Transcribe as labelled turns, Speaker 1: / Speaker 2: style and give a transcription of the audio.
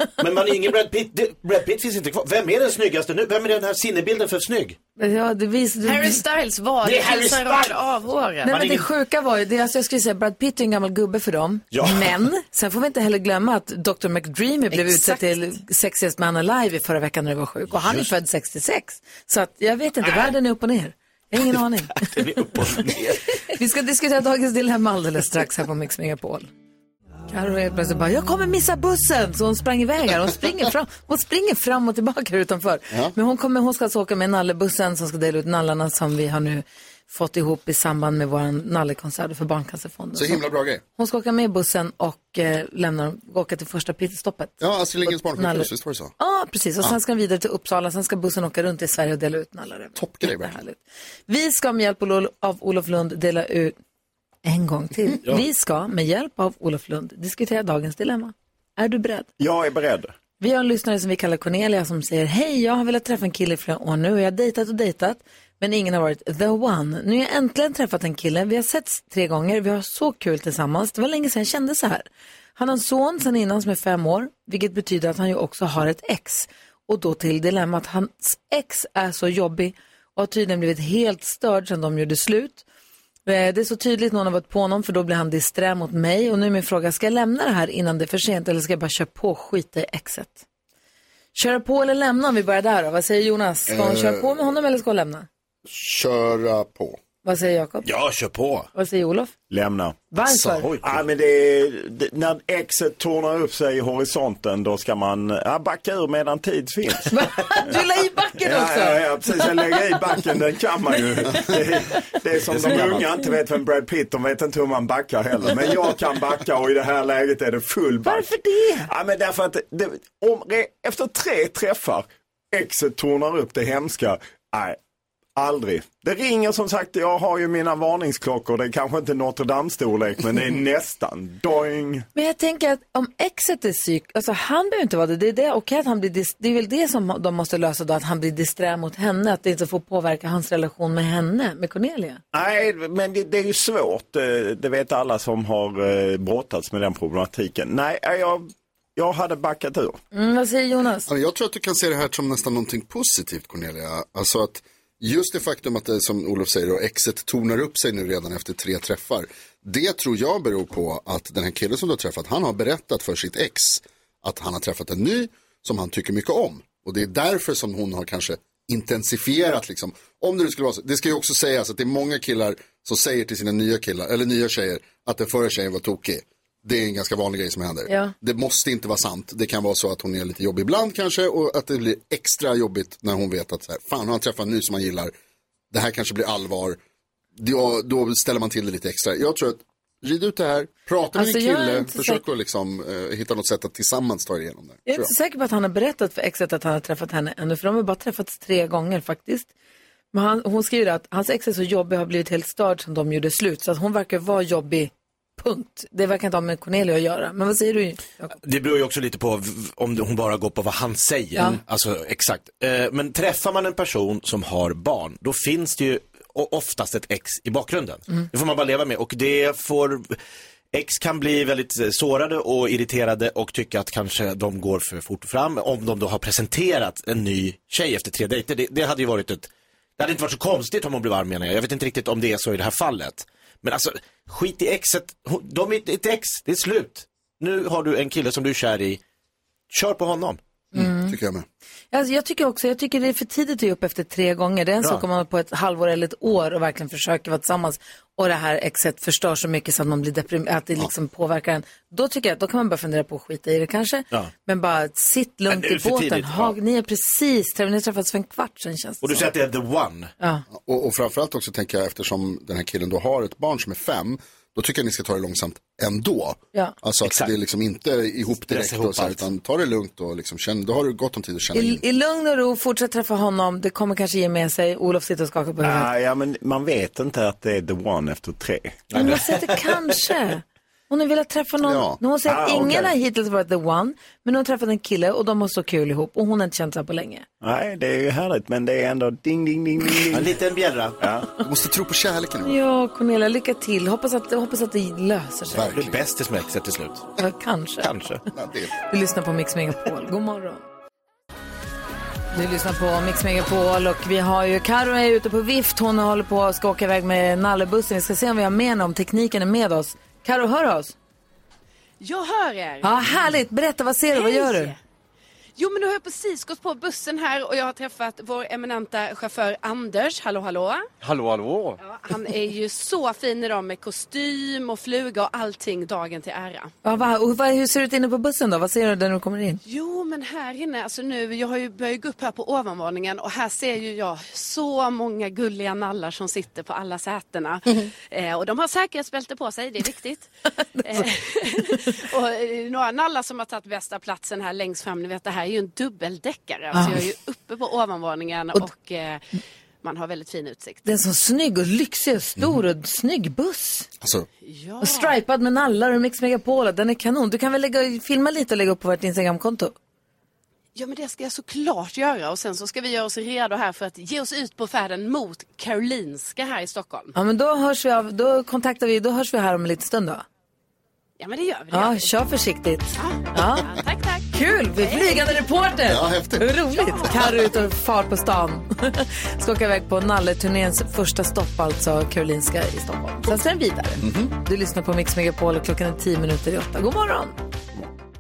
Speaker 1: Men man är ingen Brad Pitt, det, Brad Pitt finns inte kvar. Vem är den snyggaste nu? Vem är den här sinnebilden för snygg?
Speaker 2: Ja, det vis, det,
Speaker 3: Harry Styles var
Speaker 1: Det är
Speaker 3: det,
Speaker 1: Harry
Speaker 3: tills han
Speaker 1: Styles.
Speaker 3: rakade av håret.
Speaker 2: Nej, men det sjuka var ju, det, alltså, jag skulle säga Brad Pitt är en gammal gubbe för dem.
Speaker 3: Ja.
Speaker 2: Men sen får vi inte heller glömma att Dr. McDreamy blev utsedd
Speaker 3: Exakt.
Speaker 2: till Sexiest Man Alive i förra veckan när du var sjuk. Och han
Speaker 3: Just.
Speaker 2: är född 66. Så att, jag vet inte, världen är upp och ner. Jag har ingen aning. vi ska diskutera dagens dilemma alldeles strax här på Mix Megapol. Carro helt plötsligt bara, jag kommer missa bussen! Så hon sprang iväg här. Hon springer fram, hon springer fram och tillbaka här utanför. Men hon, kommer, hon ska alltså åka med nallebussen som ska dela ut nallarna som vi har nu fått ihop i samband med vår nallekonsert för Barncancerfonden.
Speaker 4: Så himla bra grej.
Speaker 2: Hon ska åka med bussen och eh, lämna dem, åka till första pitstoppet.
Speaker 4: Ja, alltså, Astrid Lindgrens
Speaker 2: Och
Speaker 4: barnsjukhus,
Speaker 2: nallar-
Speaker 4: visst var det så?
Speaker 2: Ja, precis. Och sen
Speaker 4: Ja.
Speaker 2: ska den vidare till Uppsala, sen ska bussen åka runt i Sverige och dela ut nallar.
Speaker 4: Toppgrej verkligen.
Speaker 2: Vi ska med hjälp av Olof- av Olof Lund dela ut, en gång till,
Speaker 5: Ja.
Speaker 2: vi ska med hjälp av Olof Lund diskutera dagens dilemma. Är du beredd?
Speaker 5: Jag är beredd.
Speaker 2: Vi har en lyssnare som vi kallar Cornelia som säger Hej, jag har velat träffa en kille i flera år nu och jag har dejtat och dejtat men ingen har varit the one. Nu har jag äntligen träffat en kille, vi har setts tre gånger, vi har så kul tillsammans. Det var länge sedan jag kände så här. Han har en son sedan innan som är fem år, vilket betyder att han ju också har ett ex. Och då till dilemmat, hans ex är så jobbig och har tydligen blivit helt störd sedan de gjorde slut. Eh, Det är så tydligt någon har varit på honom för då blir han disträ mot mig. Och nu är min fråga, ska jag lämna det här innan det är för sent eller ska jag bara köra på och skita i exet? Köra på eller lämna om vi börjar där då? Vad säger Jonas? Ska hon
Speaker 4: Eh.
Speaker 2: köra på med honom eller ska hon lämna?
Speaker 4: Köra på.
Speaker 2: Vad säger Jakob?
Speaker 1: Ja, kör på.
Speaker 2: Vad säger Olof?
Speaker 5: Lämna.
Speaker 2: Varför? Så.
Speaker 5: Ja, men det är, det, när exet tornar upp sig i horisonten då ska man ja, backa ur medan tid finns.
Speaker 2: Du la i backen
Speaker 5: Ja,
Speaker 2: också!
Speaker 5: ja, ja, precis. Jag lägger i backen, den kan man ju. Det är, det är som
Speaker 6: Det är så
Speaker 5: de
Speaker 6: gammalt.
Speaker 5: unga inte vet vem Brad Pitt, de vet inte hur man backar heller. Men jag kan backa och i det här läget är det full back. Varför
Speaker 2: det?
Speaker 5: Ja, men därför att det, om, re, efter tre träffar, exet tornar upp det hemska. Nej, Aldrig. Det ringer som sagt, jag har ju mina varningsklockor. Det är kanske inte Notre Dame-storlek men det är nästan. Doing!
Speaker 2: Men jag tänker att om exet är psyk, alltså han behöver inte vara det. Det är, det, okej att han blir dis- det är väl det som de måste lösa då, att han blir disträ mot henne, att det inte får påverka hans relation med henne, med Cornelia.
Speaker 5: Nej, men det, det är ju svårt. Eh, Det vet alla som har eh, brottats med den problematiken. Nej, eh, jag, jag hade backat ur.
Speaker 2: Mm, vad säger Jonas?
Speaker 4: Ja, men Jag tror att du kan se det här som nästan någonting positivt Cornelia. Alltså att just det faktum att det som Olof säger och exet tornar upp sig nu redan efter tre träffar. Det tror jag beror på att den här killen som du har träffat, han har berättat för sitt ex att han har träffat en ny som han tycker mycket om. Och det är därför som hon har kanske intensifierat liksom. Om det nu skulle vara så. Det ska ju också sägas att det är många killar som säger till sina nya killar, eller nya tjejer, att den förra tjejen var tokig. Det är en ganska vanlig grej som händer.
Speaker 2: Ja.
Speaker 4: Det måste inte vara sant. Det kan vara så att hon är lite jobbig ibland kanske och att det blir extra jobbigt när hon vet att så här, fan har han träffat en ny som han gillar. Det här kanske blir allvar. Då, då ställer man till det lite extra. Jag tror att rid ut det här, prata med
Speaker 2: Alltså,
Speaker 4: din
Speaker 2: jag är
Speaker 4: kille,
Speaker 2: inte
Speaker 4: försök
Speaker 2: säker-
Speaker 4: att liksom, eh, hitta något sätt att tillsammans ta er igenom det.
Speaker 2: Jag är
Speaker 4: tror
Speaker 2: inte säker på att han har berättat för exet att han har träffat henne ännu, för de har bara träffats tre gånger faktiskt. Men han, hon skriver att hans ex är så jobbig och har blivit helt störd som de gjorde slut, så att hon verkar vara jobbig, punkt. Det verkar inte ha med Cornelia att göra. Men vad säger du? Jakob?
Speaker 1: Det beror ju också lite på v- om hon bara går på vad han säger.
Speaker 2: Ja.
Speaker 1: Alltså exakt. Eh, Men träffar man en person som har barn, då finns det ju o- oftast ett ex i bakgrunden.
Speaker 7: Mm.
Speaker 1: Det får man bara leva med och det får Ex kan bli väldigt eh, sårade och irriterade och tycka att kanske de går för fort fram om de då har presenterat en ny tjej efter tre dejter. Det, det hade ju varit ett, det hade inte varit så konstigt om hon blev varm menar jag. Jag vet inte riktigt om det är så i det här fallet. Men alltså, skit i exet. Hon- De är ett ex, det är slut. Nu har du en kille som du är kär i. Kör på honom.
Speaker 4: jag. Mm, Tycker jag med.
Speaker 2: Alltså, jag tycker också, jag tycker det är för tidigt att ge upp efter tre gånger. Det är en
Speaker 1: Ja.
Speaker 2: sak om man är på ett halvår eller ett år och verkligen försöker vara tillsammans och det här exet förstör så mycket så att man blir deprimerad, att det liksom påverkar en. Då tycker jag att då kan man börja fundera på att skita i det kanske.
Speaker 1: Ja.
Speaker 2: Men bara sitt
Speaker 1: Men
Speaker 2: lugnt
Speaker 1: det är
Speaker 2: i
Speaker 1: för
Speaker 2: båten.
Speaker 1: tidigt, ja.
Speaker 2: Ha, Ni är precis, träff- ni har träffats för en kvart sedan känns det
Speaker 4: Och du
Speaker 2: som.
Speaker 4: säger att
Speaker 1: Det är the one.
Speaker 2: Ja.
Speaker 4: Och, och framförallt också tänker jag eftersom den här killen då har ett barn som är fem, då tycker jag ni ska ta det långsamt ändå.
Speaker 2: Ja.
Speaker 4: Alltså att det är liksom inte ihop direkt
Speaker 1: Stressa ihop
Speaker 4: och så här,
Speaker 1: allt.
Speaker 4: utan ta det lugnt och liksom känn, då har du gott om tid att känna in.
Speaker 2: I, I lugn och ro, fortsätt träffa honom. Det kommer kanske ge med sig. Olof sitter och skakar på huvudet.
Speaker 5: Ah, ja, men man vet inte att det är the one efter tre.
Speaker 2: Men hon säger att det kanske. Hon har velat träffa någon.
Speaker 5: Ja.
Speaker 2: Hon säger att
Speaker 5: Ah,
Speaker 2: ingen
Speaker 5: okej.
Speaker 2: har hittills varit the one. Men hon har träffat en kille och de har så kul ihop. Och hon har inte känt så här på länge.
Speaker 5: Nej, det är ju härligt men det är ändå ding, ding, ding, ding. ding.
Speaker 1: En liten bjällra.
Speaker 4: Du måste tro på kärleken.
Speaker 2: Ja, Cornelia, lycka till. Hoppas att, hoppas att det löser sig.
Speaker 1: Du är bästis med exet till slut.
Speaker 2: Ja, kanske.
Speaker 1: Kanske.
Speaker 2: Du lyssnar på Mix Megapol. God morgon. Du lyssnar på Mix Megapol och vi har ju, Karo är ute på vift. Hon håller på att ska åka iväg med nallebussen. Vi ska se om vi har med henne, om tekniken är med oss. Karo, hör oss?
Speaker 3: Jag hör er.
Speaker 2: Ja, härligt. Berätta, vad ser du? Vad gör du?
Speaker 3: Hej. Jo men nu har jag precis gått på bussen här och jag har träffat vår eminenta chaufför Anders. Hallå hallå.
Speaker 8: Hallå, hallå!
Speaker 3: Han är ju så fin idag med kostym och fluga och allting dagen till ära.
Speaker 2: Ja, va, och va, hur ser det ut inne på bussen då? Vad ser du när du kommer in?
Speaker 3: Jo men här inne, alltså nu, jag har ju börjat gå upp här på ovanvåningen och här ser ju jag så många gulliga nallar som sitter på alla sätena. Eh, och de har säkerhetsbälte på sig, det är viktigt. eh, och eh, några nallar som har tagit bästa platsen här längst fram, ni vet det här är ju en dubbeldäckare. Alltså, jag är ju uppe på ovanvåningen och, eh, man har väldigt fin utsikt.
Speaker 2: Det är en sån snygg och lyxig och stor och snygg buss.
Speaker 4: Alltså,
Speaker 2: Och stripad med nallar och Mix Megapol. Den är kanon. Du kan väl lägga, filma lite och lägga upp på vårt Instagramkonto?
Speaker 3: Ja men det ska jag såklart göra och sen så ska vi göra oss redo här för att ge oss ut på färden mot Karolinska här i Stockholm.
Speaker 2: Ja, men då hörs vi av, då kontaktar vi, då hörs vi här om en liten stund då.
Speaker 3: Ja men det gör vi. Det gör
Speaker 2: Ja,
Speaker 3: vi.
Speaker 2: kör försiktigt. Ja.
Speaker 3: Tack tack.
Speaker 2: Kul! Vi är flygande reporter!
Speaker 3: Ja,
Speaker 4: häftigt.
Speaker 2: Hur roligt! Carro ut och far på stan. Ska åka iväg på Nalleturnéns första stopp, alltså Karolinska i Stockholm. Sen ska den vidare. Du lyssnar på Mix Megapol och klockan är tio minuter i åtta. God morgon!